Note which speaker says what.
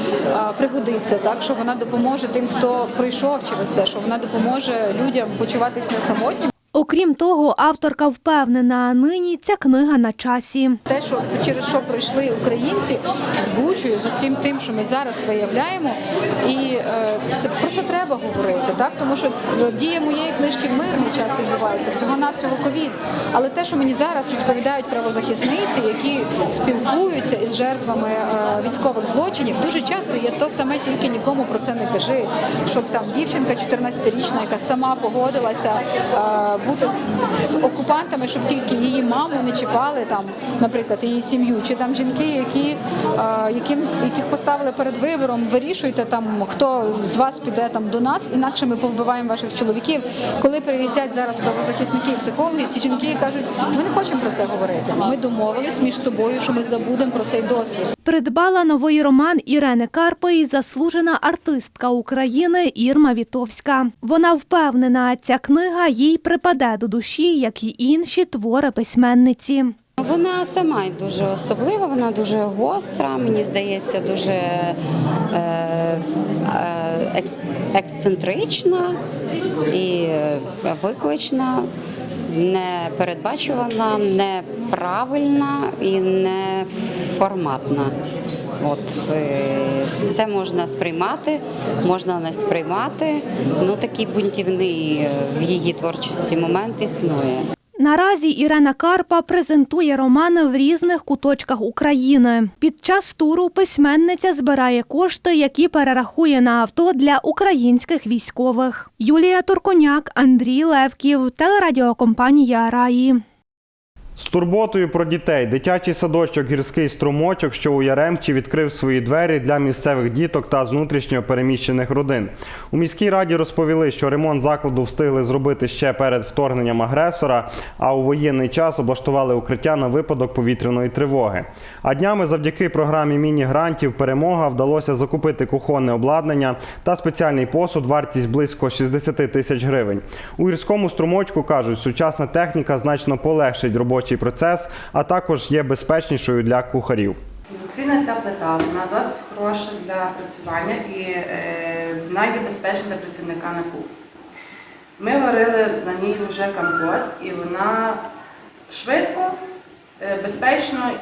Speaker 1: пригодиться, так що вона допоможе тим, хто пройшов через це, що вона допоможе людям почуватись не самотнім.
Speaker 2: Окрім того, авторка впевнена, нині ця книга на часі.
Speaker 1: Те, що через що пройшли українці з Бучою, з усім тим, що ми зараз виявляємо, і е, це про це треба говорити, так тому що е, дія моєї книжки в мирний час відбувається, всього навсього ковід. Але те, що мені зараз розповідають правозахисниці, які спілкуються із жертвами е, військових злочинів, дуже часто є то саме, тільки нікому про це не кажи. Щоб там дівчинка 14-річна, яка сама погодилася бути з окупантами, щоб тільки її маму не чіпали, там, наприклад, її сім'ю, чи там жінки, які, яким, яких поставили перед вибором, вирішуйте там, хто з вас піде там до нас, інакше ми повбиваємо ваших чоловіків. Коли приїздять зараз правозахисники і психологи, ці жінки кажуть, ми не хочемо про це говорити. Ми домовились між собою, що ми забудемо про цей досвід.
Speaker 2: Придбала новий роман Ірени Карпи і заслужена артистка України Ірма Вітовська. Вона впевнена, ця книга їй припаде до душі, як і інші твори письменниці.
Speaker 3: Вона сама дуже особлива, вона дуже гостра, мені здається, дуже е, е, ексцентрична і е, виклична, непередбачувана, неправильна і неформатна. От е, це можна сприймати, можна не сприймати. Ну такий бунтівний е, в її творчості момент існує.
Speaker 2: Наразі Ірена Карпа презентує романи в різних куточках України. Під час туру письменниця збирає кошти, які перерахує на авто для українських військових. Юлія Турконяк, Андрій Левків, телерадіокомпанія Раї.
Speaker 4: З турботою про дітей дитячий садочок гірський струмочок, що у Яремчі, відкрив свої двері для місцевих діток та з внутрішньо переміщених родин. У міській раді розповіли, що ремонт закладу встигли зробити ще перед вторгненням агресора, а у воєнний час облаштували укриття на випадок повітряної тривоги. А днями завдяки програмі міні-грантів Перемога вдалося закупити кухонне обладнання та спеціальний посуд, вартість близько 60 тисяч гривень. У гірському струмочку кажуть, сучасна техніка значно полегшить робочий процес, а також є безпечнішою для кухарів.
Speaker 5: Ціна ця плита, вона досить хороша для працювання і е, вона є безпечна для працівника на кухні. Ми варили на ній вже компот і вона швидко, безпечно